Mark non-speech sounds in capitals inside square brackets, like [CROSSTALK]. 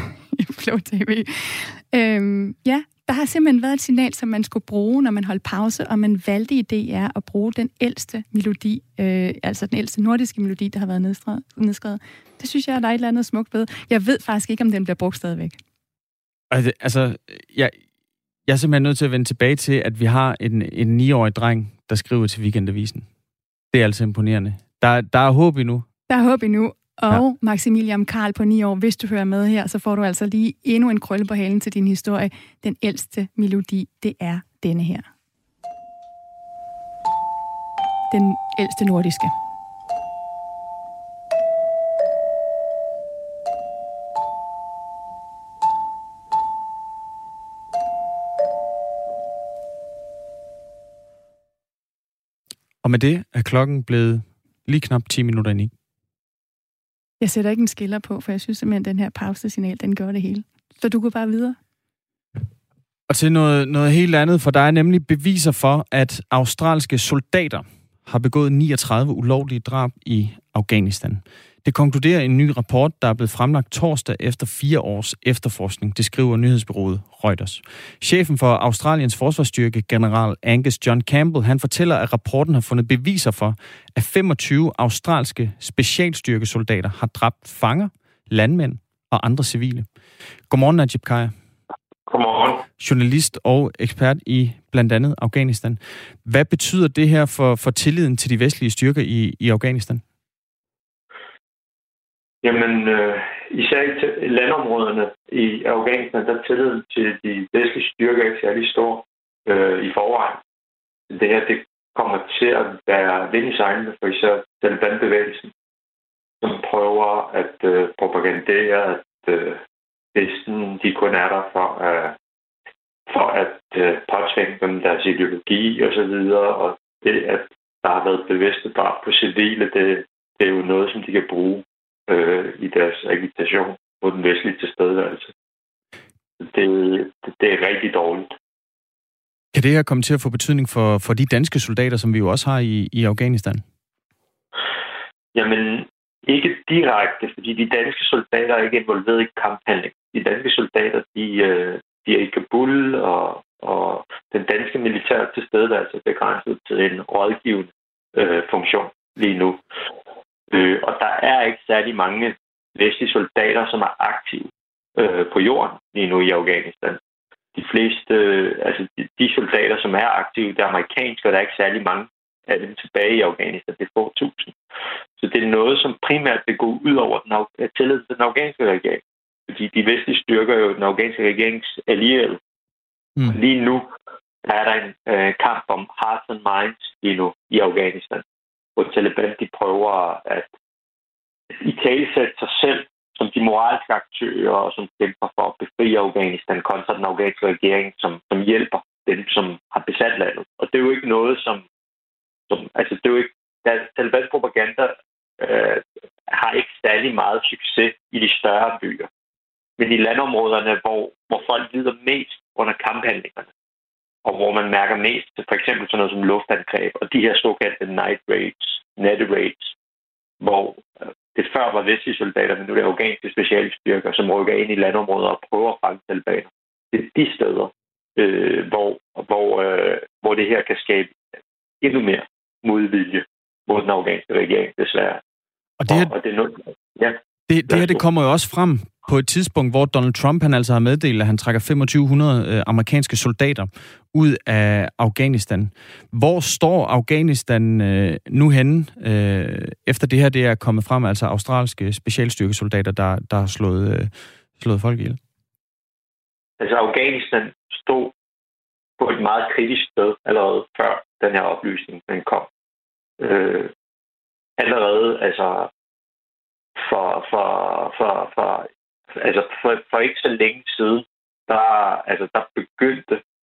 [LAUGHS] Flow TV. Øhm, ja, der har simpelthen været et signal, som man skulle bruge, når man holdt pause, og man valgte i DR at bruge den ældste melodi, øh, altså den ældste nordiske melodi, der har været nedskrevet. nedskrevet. Det synes jeg, der er et eller andet smukt ved. Jeg ved faktisk ikke, om den bliver brugt stadigvæk. Altså, altså jeg, jeg er simpelthen nødt til at vende tilbage til, at vi har en, en 9-årig dreng, der skriver til Weekendavisen. Det er altså imponerende. Der, der er håb endnu. Der er håb endnu. Og ja. Maximilian Karl på 9 år, hvis du hører med her, så får du altså lige endnu en krølle på halen til din historie. Den ældste melodi, det er denne her. Den ældste nordiske. Og med det er klokken blevet lige knap 10 minutter ind i. Jeg sætter ikke en skiller på, for jeg synes simpelthen, at den her pausesignal, den gør det hele. Så du går bare videre. Og til noget, noget helt andet, for der er nemlig beviser for, at australske soldater har begået 39 ulovlige drab i Afghanistan. Det konkluderer en ny rapport, der er blevet fremlagt torsdag efter fire års efterforskning, det skriver nyhedsbyrået Reuters. Chefen for Australiens forsvarsstyrke, general Angus John Campbell, han fortæller, at rapporten har fundet beviser for, at 25 australske specialstyrkesoldater har dræbt fanger, landmænd og andre civile. Godmorgen, Najib Kaya. Godmorgen. Journalist og ekspert i blandt andet Afghanistan. Hvad betyder det her for, for tilliden til de vestlige styrker i, i Afghanistan? Jamen, øh, især i landområderne i Afghanistan, der tilliden til de vestlige styrker ikke særlig stor øh, i forvejen. Det her det kommer til at være vind i sejlene for især Taliban-bevægelsen, som prøver at øh, propagandere, at øh, Vesten de kun er der for, øh, for at øh, påtvinge dem deres ideologi og så videre, og det, at der har været bevidste drab på civile, det, det er jo noget, som de kan bruge øh, i deres agitation på den vestlige tilstedeværelse. Det, det, det er rigtig dårligt. Kan det her komme til at få betydning for, for de danske soldater, som vi jo også har i, i Afghanistan? Jamen, ikke direkte, fordi de danske soldater er ikke involveret i kamphandling. De danske soldater, de, øh, de er i Kabul, og, og den danske militære tilstedeværelse er begrænset til en rådgivende øh, funktion lige nu. Øh, og der er ikke særlig mange vestlige soldater, som er aktive øh, på jorden lige nu i Afghanistan. De fleste, øh, altså de, de soldater, som er aktive, det er amerikanske, og der er ikke særlig mange af dem tilbage i Afghanistan. Det er få tusind. Så det er noget, som primært vil gå ud over den tillid til den afghanske regering. Fordi de vestlige styrker jo den afghanske regerings allierede. Mm. Lige nu er der en øh, kamp om hearts and minds lige nu i Afghanistan hvor Taliban de prøver at i talesætte sig selv som de moralske aktører, og som kæmper for at befri Afghanistan kontra den afghanske regering, som, som hjælper dem, som har besat landet. Og det er jo ikke noget, som, som altså det er jo ikke, der, Talibans propaganda øh, har ikke særlig meget succes i de større byer. Men i landområderne, hvor, hvor folk lider mest under kamphandlingerne, og hvor man mærker mest til for eksempel sådan noget som luftangreb og de her såkaldte night raids, net raids, hvor øh, det før var vestlige soldater, men nu er det afghanske specialstyrker, som rykker ind i landområder og prøver at fange talibaner. Det er de steder, øh, hvor, hvor, øh, hvor det her kan skabe endnu mere modvilje mod den afghanske regering, desværre. Og det, her, og, og det, er noget, ja. det, det her det kommer jo også frem på et tidspunkt, hvor Donald Trump han altså har meddelt, at han trækker 2500 øh, amerikanske soldater ud af Afghanistan. Hvor står Afghanistan øh, nu henne, øh, efter det her det er kommet frem, altså australske specialstyrkesoldater, der, der har slået, øh, slået folk ihjel? Altså Afghanistan stod på et meget kritisk sted allerede før den her oplysning den kom. Øh, allerede altså for, for, for, for altså for, for ikke så længe siden, der, altså, der begyndte